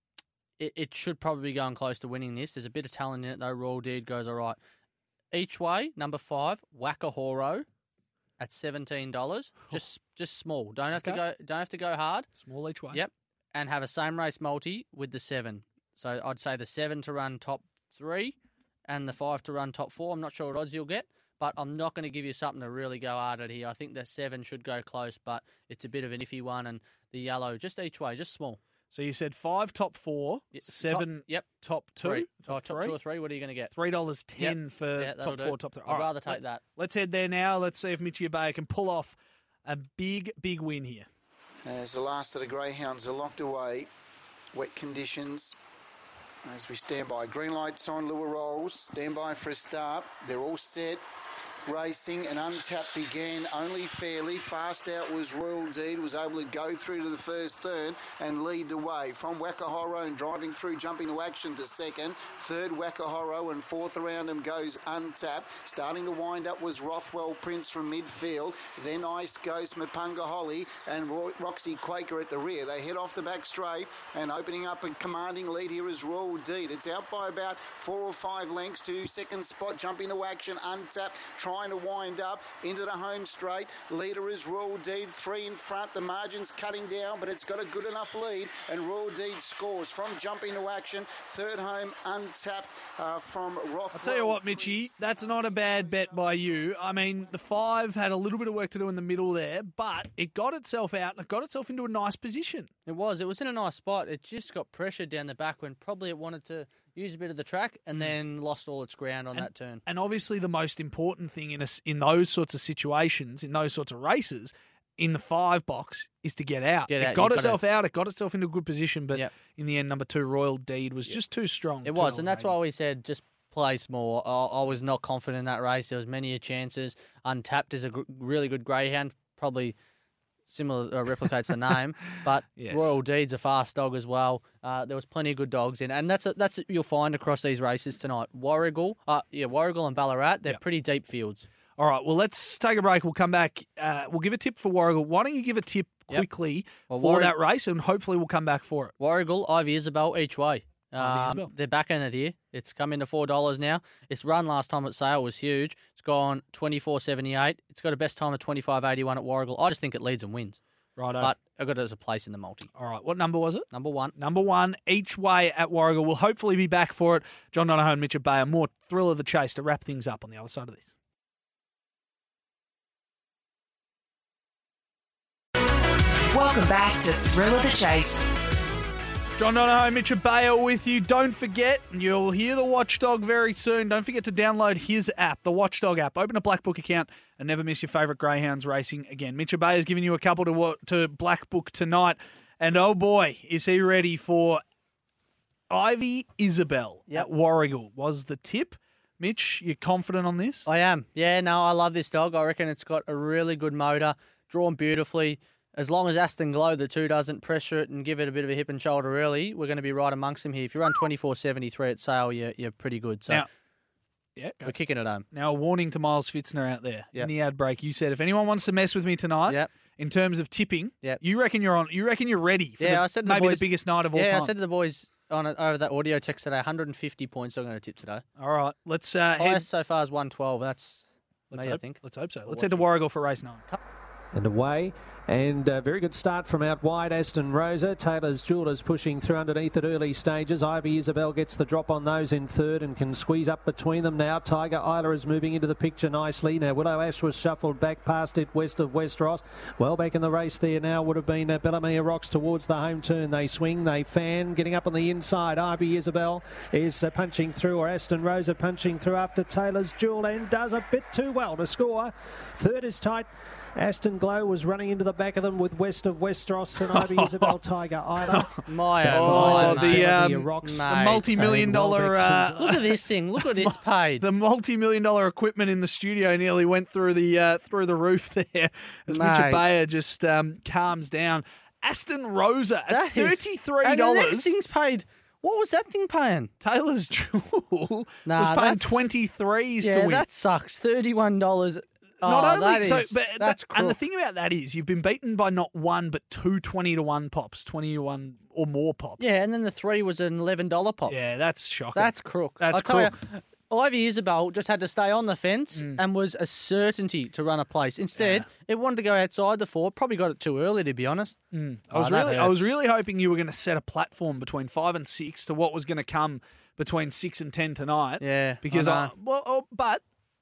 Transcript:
it, it should probably be going close to winning this. There's a bit of talent in it though. Royal Deed goes all right. Each way, number five, Wakahoro at seventeen dollars. Just just small. Don't have to go. Don't have to go hard. Small each way. Yep, and have a same race multi with the seven. So I'd say the seven to run top three, and the five to run top four. I'm not sure what odds you'll get, but I'm not going to give you something to really go hard at here. I think the seven should go close, but it's a bit of an iffy one, and the yellow just each way, just small. So you said five top four, Y- top- seven yep, top two, three. top, Oh, top three? two or three. What are you going to get? Three dollars ten for Yeah, that'll top do. four, top three. I'd All right, rather take let- that. Let's head there now. Let's see if Mitchie Bay can pull off a big, big win here. As the last of the greyhounds are locked away, wet conditions. As we stand by, green lights on, Lure rolls. Stand by for a start. They're all set. Racing and untapped began only fairly. Fast out was Royal Deed, was able to go through to the first turn and lead the way. From Wakahoro and driving through, jumping to action to second. Third Wakahoro and fourth around him goes untapped. Starting to wind up was Rothwell Prince from midfield. Then Ice Ghost, Mapunga Holly and Ro- Roxy Quaker at the rear. They head off the back straight and opening up a commanding lead here is Royal Deed. It's out by about four or five lengths to second spot, jumping to action, untapped, trying to wind up into the home straight. Leader is Royal Deed, three in front. The margin's cutting down, but it's got a good enough lead, and Royal Deed scores from jumping to action. Third home, untapped uh, from Rothwell. I'll tell you what, Mitchy, that's not a bad bet by you. I mean, the five had a little bit of work to do in the middle there, but it got itself out and it got itself into a nice position. It was. It was in a nice spot. It just got pressure down the back when probably it wanted to use a bit of the track and hmm. then lost all its ground on that turn. And obviously, the most important thing in us in those sorts of situations, in those sorts of races, in the five box, is to get out. Get it out, got you've itself out. It got itself into a good position, but Yep. in the end, number two, Royal Deed, was just too strong. It was, and that's why we said just play small. I, I was not confident in that race. There was many chances. Untapped is a gr- really good greyhound, probably similar uh, replicates the name, but Yes. Royal Deed's a fast dog as well. Uh, there was plenty of good dogs in, and that's a, that's you'll find across these races tonight. Warragul, uh, yeah, Warragul and Ballarat, they're Yep. pretty deep fields. All right, well, let's take a break. We'll come back. Uh, we'll give a tip for Warragul. Why don't you give a tip Yep. quickly Well, for that race, and hopefully we'll come back for it. Warragul, Ivy Isabel each way. Ivy Um, Isabel. they're back in it here. It's come into four dollars now. Its run last time at sale was huge. It's gone twenty four seventy eight. It's got a best time of twenty five eighty one at Warragul. I just think it leads and wins. Right, But I got it as a place in the multi. all right. What number was it? Number one. Number one, each way at Warragul. We'll hopefully be back for it. John Donohoe and Mitchell Ebeyer. More thrill of the chase to wrap things up on the other side of this. Welcome back to Thrill of the Chase. John Donohoe, Mitchell Ebeyer with you. Don't forget, you'll hear the Watchdog very soon. Don't forget to download his app, the Watchdog app. Open a Black Book account and never miss your favourite Greyhounds racing again. Mitchell Ebeyer's giving you a couple to to Black Book tonight, and oh boy, is he ready for Ivy Isabel Yep. at Warragul? Was the tip, Mitch? You confident on this? I am. Yeah, no, I love this dog. I reckon it's got a really good motor, drawn beautifully. As long as Aston Glow, the two, doesn't pressure it and give it a bit of a hip and shoulder early, we're going to be right amongst them here. If you run twenty four seventy three at sale, you're, you're pretty good. So Now- Yeah. we're kicking it home. Now, a warning to Miles Fitzner out there Yep. in the ad break. You said if anyone wants to mess with me tonight, Yep. in terms of tipping, Yep. you reckon you're on. You reckon you're ready for Yeah, the, I said to the maybe boys- the biggest night of all yeah, time. I said to the boys on it over that audio text today. 150 points. I'm going to tip today. All right, let's uh, head. So far is 112. That's Let's me, hope, I think. Let's hope so. Let's head to Warragul for race nine. and away. And a very good start from out wide. Aston Rosa. Taylor's Jewelers pushing through underneath at early stages. Ivy Isabel gets the drop on those in third and can squeeze up between them now. Tiger Isla is moving into the picture nicely. Now Willow Ash was shuffled back past it west of Westeros. Well back in the race there now would have been uh, Rocks towards the home turn. They swing, they fan, getting up on the inside. Ivy Isabel is uh, punching through, or Aston Rosa punching through after Taylor's Jewel and does a bit too well to score. Third is tight. Aston Glow was running into the back of them with west of Westeros and Ivy Isabel Tiger Ida. My Oh, oh, my, the, um, rocks. The multi-million And well dollar. back to- Uh, Look at this thing. Look what it's paid. the multi-million dollar equipment in the studio nearly went through the uh, through the roof there as Mate. Mitchell Ebeyer just um, calms down. Aston Rosa at That is- thirty-three And the dollars. next thing's paid. What was that thing paying? Taylor's Jewel Nah, was paying that's- twenty threes to Yeah, win. that sucks. Thirty-one dollars. Not oh, only that so, but that's and the thing about that is you've been beaten by not one but two 20 to one pops, twenty to one or more pops. Yeah, and then the three was an eleven dollar pop. yeah, that's shocking. That's crook. That's I'll tell. You, Ivy Isabel just had to stay on the fence Mm. and was a certainty to run a place. Instead, it wanted to go outside the four. Probably got it too early, to be honest. I was Oh, really, I was really hoping you were going to set a platform between five and six to what was going to come between six and ten tonight. Yeah, because know. I, well, oh, but